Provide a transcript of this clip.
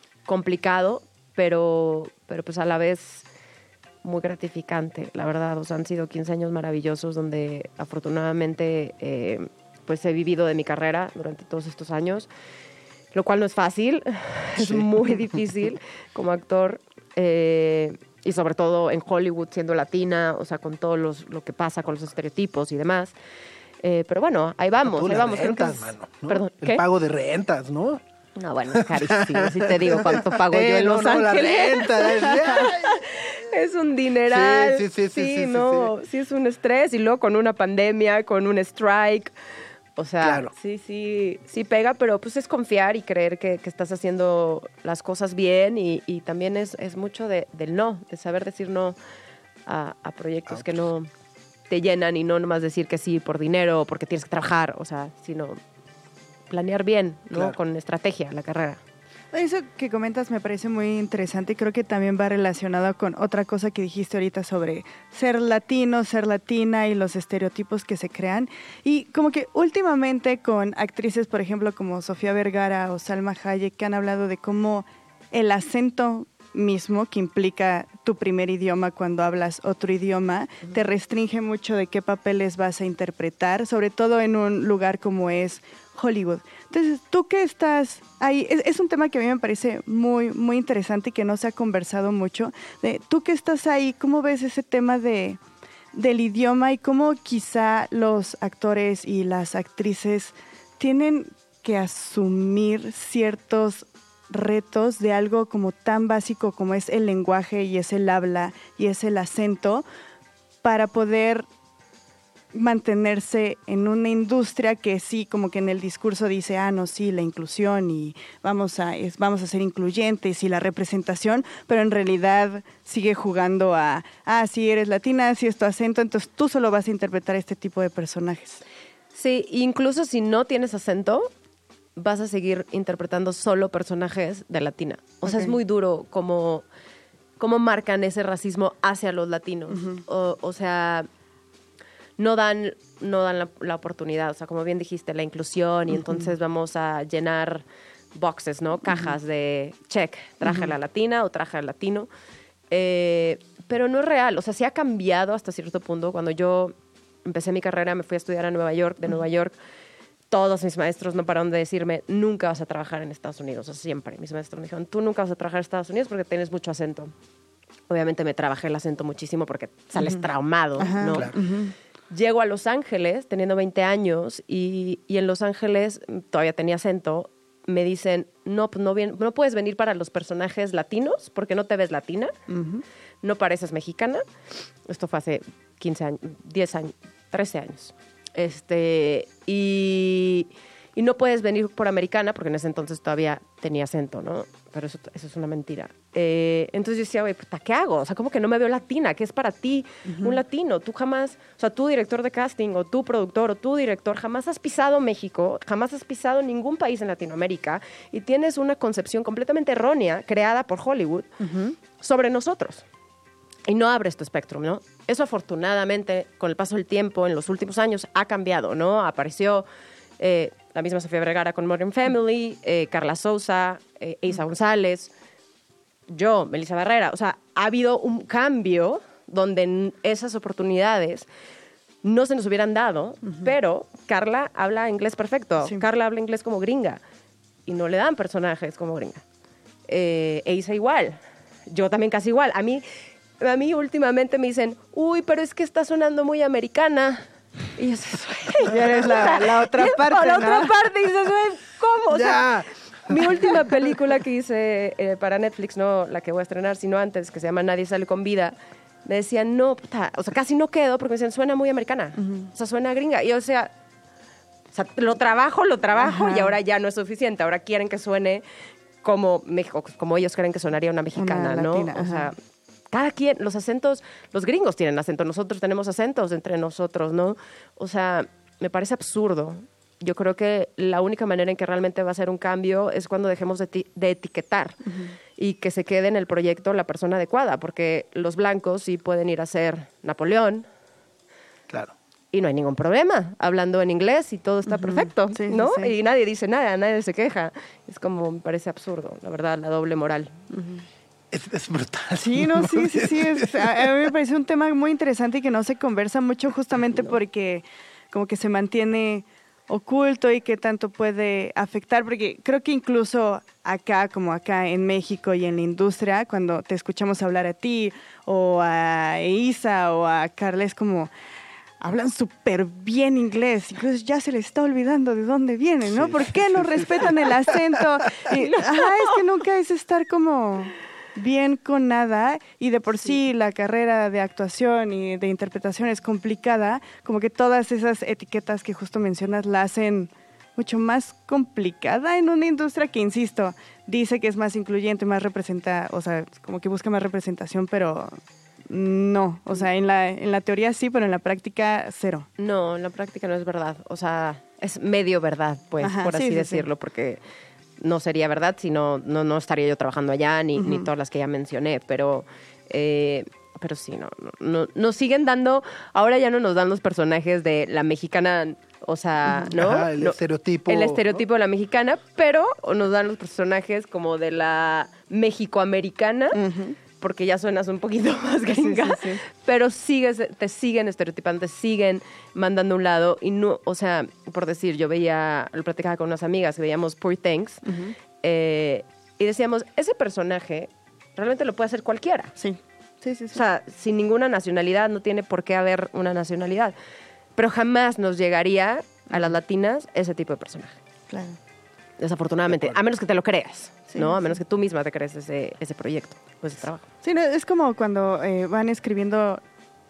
complicado, pero, pero pues a la vez muy gratificante, la verdad. O sea, han sido 15 años maravillosos donde afortunadamente eh, pues he vivido de mi carrera durante todos estos años, lo cual no es fácil, es Sí. muy difícil como actor. Eh, y sobre todo en Hollywood siendo latina, o sea, con todo los, lo que pasa con los estereotipos y demás. Eh, pero bueno, ahí vamos, ahí vamos. creo que rentas, es- mano, ¿no? Perdón, El ¿qué? pago de rentas, ¿no? No, bueno, es carísimo. Si te digo cuánto pago yo Eh, en no, Los no, la Ángeles. renta. es-. Es un dineral. Sí, sí, sí, sí, sí, sí, no, sí. es un estrés. Y luego con una pandemia, con un strike. O sea, Claro. sí, sí, sí pega, pero pues es confiar y creer que, que estás haciendo las cosas bien y, y también es, es mucho de, del no, de saber decir no a, a proyectos que no te llenan y no nomás decir que sí por dinero o porque tienes que trabajar, o sea, sino planear bien, ¿no? Claro. Con estrategia la carrera. Eso que comentas me parece muy interesante y creo que también va relacionado con otra cosa que dijiste ahorita sobre ser latino, ser latina y los estereotipos que se crean. Y como que últimamente con actrices, por ejemplo, como Sofía Vergara o Salma Hayek, que han hablado de cómo el acento mismo que implica tu primer idioma cuando hablas otro idioma, te restringe mucho de qué papeles vas a interpretar, sobre todo en un lugar como es Hollywood. Entonces, tú que estás ahí, es, un tema que a mí me parece muy, muy interesante y que no se ha conversado mucho. Tú que estás ahí, ¿cómo ves ese tema de, del idioma y cómo quizá los actores y las actrices tienen que asumir ciertos retos de algo como tan básico como es el lenguaje y es el habla y es el acento para poder mantenerse en una industria que sí, como que en el discurso dice, ah, no, sí, la inclusión y vamos a, es- vamos a ser incluyentes y la representación, pero en realidad sigue jugando a, ah, sí, eres latina, sí es tu acento, entonces tú solo vas a interpretar este tipo de personajes. Sí, incluso si no tienes acento, vas a seguir interpretando solo personajes de latina. O sea, es muy duro como cómo marcan ese racismo hacia los latinos. o, o sea, no dan, no dan la, la oportunidad. O sea, como bien dijiste, la inclusión y entonces vamos a llenar boxes, ¿no? Cajas de check, traje a la latina o traje al latino. Eh, pero no es real. O sea, sí ha cambiado hasta cierto punto. Cuando yo empecé mi carrera, me fui a estudiar a Nueva York, de Nueva York. Todos mis maestros no pararon de decirme, nunca vas a trabajar en Estados Unidos. O sea, siempre. Mis maestros me dijeron, tú nunca vas a trabajar en Estados Unidos porque tienes mucho acento. Obviamente me trabajé el acento muchísimo porque sales traumado, Ajá. ¿no? Claro. Llego a Los Ángeles teniendo 20 años y, y en Los Ángeles todavía tenía acento. Me dicen, no, pues no, vien- no puedes venir para los personajes latinos porque no te ves latina, no pareces mexicana. Esto fue hace 15 años, 10 años, 13 años. Este, y, y no puedes venir por americana porque en ese entonces todavía tenía acento, ¿no? Pero eso, eso es una mentira. Eh, entonces yo decía, güey, puta, ¿qué hago? O sea, como que no me veo latina? ¿Qué es para ti un latino? Tú jamás, o sea, tú director de casting o tú productor o tú director, jamás has pisado México, jamás has pisado ningún país en Latinoamérica y tienes una concepción completamente errónea creada por Hollywood sobre nosotros y no abres tu espectro, ¿no? Eso afortunadamente, con el paso del tiempo, en los últimos años, ha cambiado, ¿no? Apareció eh, la misma Sofía Vergara con Modern Family, eh, Carla Souza, eh, Isa González, yo, Melissa Barrera. O sea, ha habido un cambio donde esas oportunidades no se nos hubieran dado, pero Carla habla inglés perfecto. Sí. Carla habla inglés como gringa y no le dan personajes como gringa. Eh, e Isa igual. Yo también casi igual. A mí, a mí últimamente me dicen, uy, pero es que está sonando muy americana. Y yo Y eres la- la otra parte, La ¿no? otra parte. Y dices, güey, ¿cómo? O sea, Ya. mi última película que hice eh, para Netflix, no la que voy a estrenar, sino antes, que se llama Nadie sale con vida, me decían, no, puta, o sea, casi no quedo porque me decían, suena muy americana, o sea, suena gringa. Y o sea, o sea, lo trabajo, lo trabajo Ajá. y ahora ya no es suficiente. Ahora quieren que suene como México, como ellos creen que sonaría una mexicana, Una ¿no? latina, o sea. Cada quien, los acentos, los gringos tienen acento, nosotros tenemos acentos entre nosotros, ¿no? O sea, me parece absurdo. Yo creo que la única manera en que realmente va a ser un cambio es cuando dejemos de, eti- de etiquetar y que se quede en el proyecto la persona adecuada, porque los blancos sí pueden ir a ser Napoleón Claro. y no hay ningún problema, hablando en inglés y todo está perfecto, Sí, ¿no? sí. Y nadie dice nada, nadie se queja. Es como, me parece absurdo, la verdad, la doble moral. Es, es brutal. Sí, no, sí, sí, sí. es- a, mí me parece un tema muy interesante y que no se conversa mucho justamente porque como que se mantiene oculto y que tanto puede afectar, porque creo que incluso acá, como acá en México y en la industria, cuando te escuchamos hablar a ti o a Isa o a Carla, es como hablan súper bien inglés, incluso ya se les está olvidando de dónde vienen, ¿no? ¿Por qué no respetan el acento? Y, ajá, es que nunca es estar como bien con nada y de por sí la carrera de actuación y de interpretación es complicada, como que todas esas etiquetas que justo mencionas la hacen mucho más complicada en una industria que, insisto, dice que es más incluyente, más representa, o sea, como que busca más representación, pero no, o sea, en la, en la teoría sí, pero en la práctica cero. No, en la práctica no es verdad. O sea, es medio verdad, pues, Ajá, por sí, así sí, sí. decirlo, porque no sería verdad si no, no, no estaría yo trabajando allá, ni, ni todas las que ya mencioné, pero... eh, pero sí, no, no, no, nos siguen dando, ahora ya no nos dan los personajes de la mexicana, o sea, ¿no? Ajá, el No, estereotipo, El ¿no? estereotipo de la mexicana, pero nos dan los personajes como de la mexicoamericana, porque ya suenas un poquito más Sí, sí, gringa, sí. pero sigues, te siguen estereotipando, te siguen mandando a un lado y no, o sea, por decir, yo veía, lo platicaba con unas amigas que veíamos Poor Things eh, y decíamos, ese personaje realmente lo puede hacer cualquiera. Sí. Sí, sí, sí. O sea, sin ninguna nacionalidad, no tiene por qué haber una nacionalidad. Pero jamás nos llegaría a las latinas ese tipo de personaje. claro. Desafortunadamente. A menos que te lo creas, Sí, ¿no? A menos que tú misma te crees ese, ese proyecto, pues ese trabajo. Sí, no, es como cuando eh, van escribiendo